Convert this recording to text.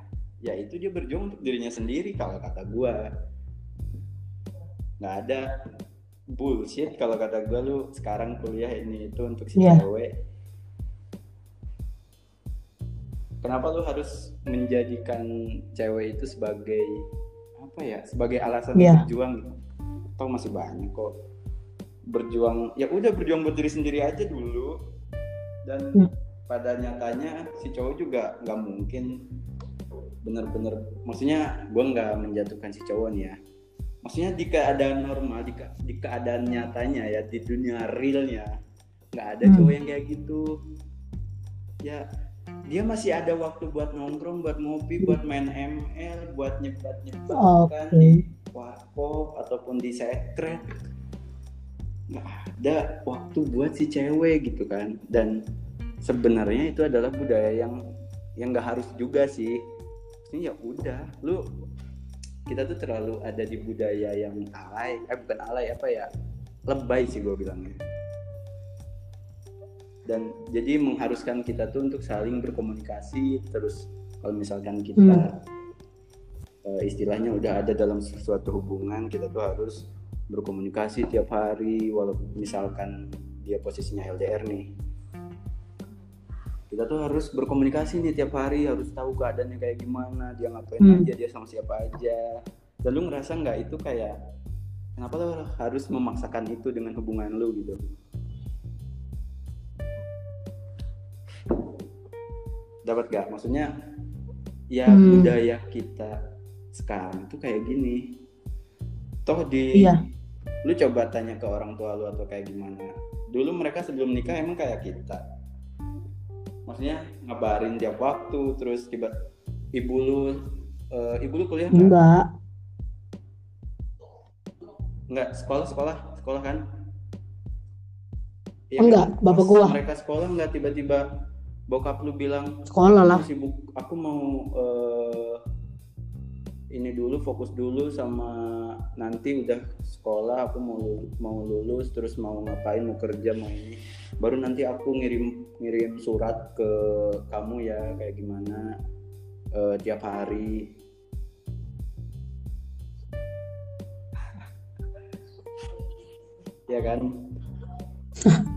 ya itu dia berjuang untuk dirinya sendiri kalau kata gue nggak ada bullshit kalau kata gue lu sekarang kuliah ini itu untuk si yeah. cewek kenapa lu harus menjadikan cewek itu sebagai apa ya sebagai alasan yeah. berjuang gitu atau masih banyak kok berjuang ya udah berjuang buat diri sendiri aja dulu dan yeah. Pada nyatanya si cowok juga nggak mungkin bener-bener maksudnya gue nggak menjatuhkan si cowok nih ya maksudnya di keadaan normal di, ke, di keadaan nyatanya ya di dunia realnya nggak ada hmm. cowok yang kayak gitu ya dia masih ada waktu buat nongkrong buat ngopi buat main ML buat nyebat nyebat okay. kan di warkop ataupun di secret nggak ada waktu buat si cewek gitu kan dan sebenarnya itu adalah budaya yang yang nggak harus juga sih. Ini ya udah lu kita tuh terlalu ada di budaya yang alay eh bukan alay apa ya lebay sih gue bilangnya. Dan jadi mengharuskan kita tuh untuk saling berkomunikasi terus kalau misalkan kita hmm. uh, istilahnya udah ada dalam sesuatu hubungan kita tuh harus berkomunikasi tiap hari walaupun misalkan dia posisinya LDR nih kita tuh harus berkomunikasi nih tiap hari harus tahu keadaannya kayak gimana dia ngapain hmm. aja dia sama siapa aja dan lu ngerasa nggak itu kayak kenapa lo harus memaksakan itu dengan hubungan lu gitu dapat gak maksudnya ya hmm. budaya kita sekarang tuh kayak gini toh di iya. lu coba tanya ke orang tua lu atau kayak gimana dulu mereka sebelum nikah emang kayak kita maksudnya ngabarin tiap waktu terus tiba ibu lu uh, ibu lu kuliah enggak? enggak enggak sekolah sekolah sekolah kan? Ya, enggak kan? bapak gua. mereka sekolah enggak tiba-tiba bokap lu bilang sekolah lah. Sibuk aku mau uh, ini dulu fokus dulu sama nanti udah sekolah aku mau mau lulus terus mau ngapain mau kerja mau ini. Baru nanti aku ngirim ngirim surat ke kamu ya kayak gimana uh, tiap hari. Ya kan?